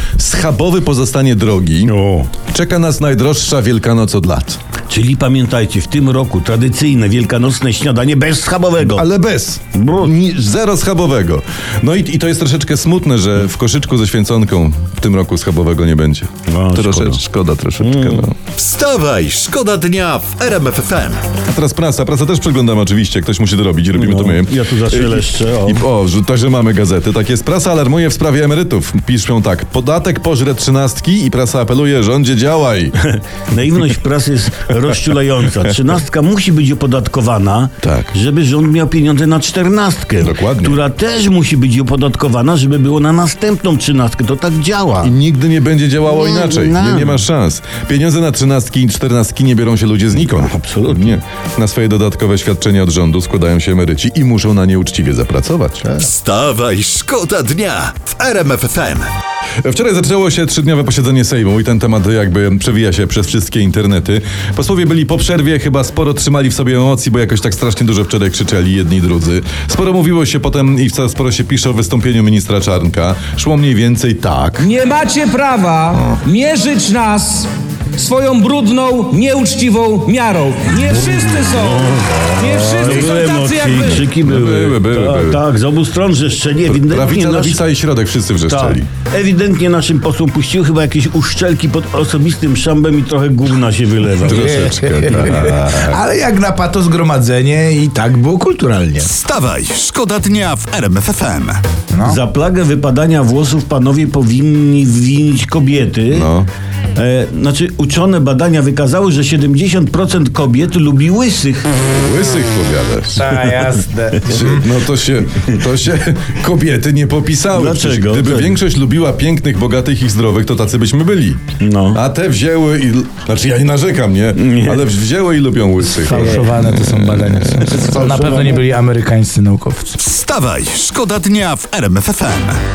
Schabowy pozostanie drogi. O. Czeka nas najdroższa Wielkanoc od lat. Czyli pamiętajcie, w tym roku tradycyjne wielkanocne śniadanie bez schabowego. Ale bez. Brud. Ni- Zero schabowego. No i, i to jest troszeczkę smutne, że w koszyczku ze święconką w tym roku schabowego nie będzie. No, Troszeczkę, szkoda. Mm. szkoda troszeczkę. No. Wstawaj, szkoda dnia w RMF FM. A teraz prasa. Prasa też przeglądam oczywiście. Ktoś musi to robić. Robimy to my. No, ja tu zaszeleszczę, o. I, o, że- także mamy gazety. Tak jest. Prasa alarmuje w sprawie emerytów. Piszą tak. Podatek pożre trzynastki i prasa apeluje rządzie działaj. Naiwność prasy jest rozczulająca. Trzynastka musi być opodatkowana, Tak. żeby rząd miał pieniądze na czternastkę. Dokładnie. Która też musi być opodatkowana, żeby było na następną trzynastkę. To tak działa. I nigdy nie będzie działało Nie, inaczej. no. Nie, nie ma szans. Pieniądze na trzynastki i czternastki nie biorą się ludzie znikąd. Absolutnie. Nie. Na swoje dodatkowe świadczenia od rządu składają się emeryci i muszą na nie uczciwie zapracować. Tak. Wstawaj, szkoda dnia w RMF FM. Wczoraj zaczęło się trzydniowe posiedzenie Sejmu i ten temat jakby przewija się przez wszystkie internety. Posłowie byli po przerwie, chyba sporo trzymali w sobie emocji, bo jakoś tak strasznie dużo wczoraj krzyczeli jedni i drudzy. Sporo mówiło się potem i wcale sporo się pisze o wystąpieniu ministra Czarnka. Szło mniej więcej tak. Nie macie prawa mierzyć nas swoją brudną, nieuczciwą miarą. Nie wszyscy są. Nie wszyscy Były są tacy jak emocje i wy. No krzyki były. Były, były, tak, były. tak, z obu stron wrzeszczenie. Ewidentnie Prawica, nasz- lewica i środek, wszyscy tak, wrzeszczeli. ewidentnie naszym posłom puściły chyba jakieś uszczelki pod osobistym szambem i trochę gówna się wylewa. Troszeczkę. tak. Ale jak na pato zgromadzenie i tak było kulturalnie. Wstawaj, szkoda dnia w RMF FM. Za plagę wypadania włosów panowie powinni winić kobiety. No. E, znaczy, uczone badania wykazały, że 70% kobiet lubi łysych. Łysych powiadasz. A jasne. Mhm. No to się, to się kobiety nie popisały. Dlaczego? Przecież Gdyby Dlaczego? większość lubiła pięknych, bogatych i zdrowych, to tacy byśmy byli. No. A te wzięły i... Znaczy ja nie narzekam, nie? Ale wzięły i lubią łysych. Fałszowane to są badania. To na pewno nie byli amerykańscy naukowcy. Wstawaj, szkoda dnia w RMF FM.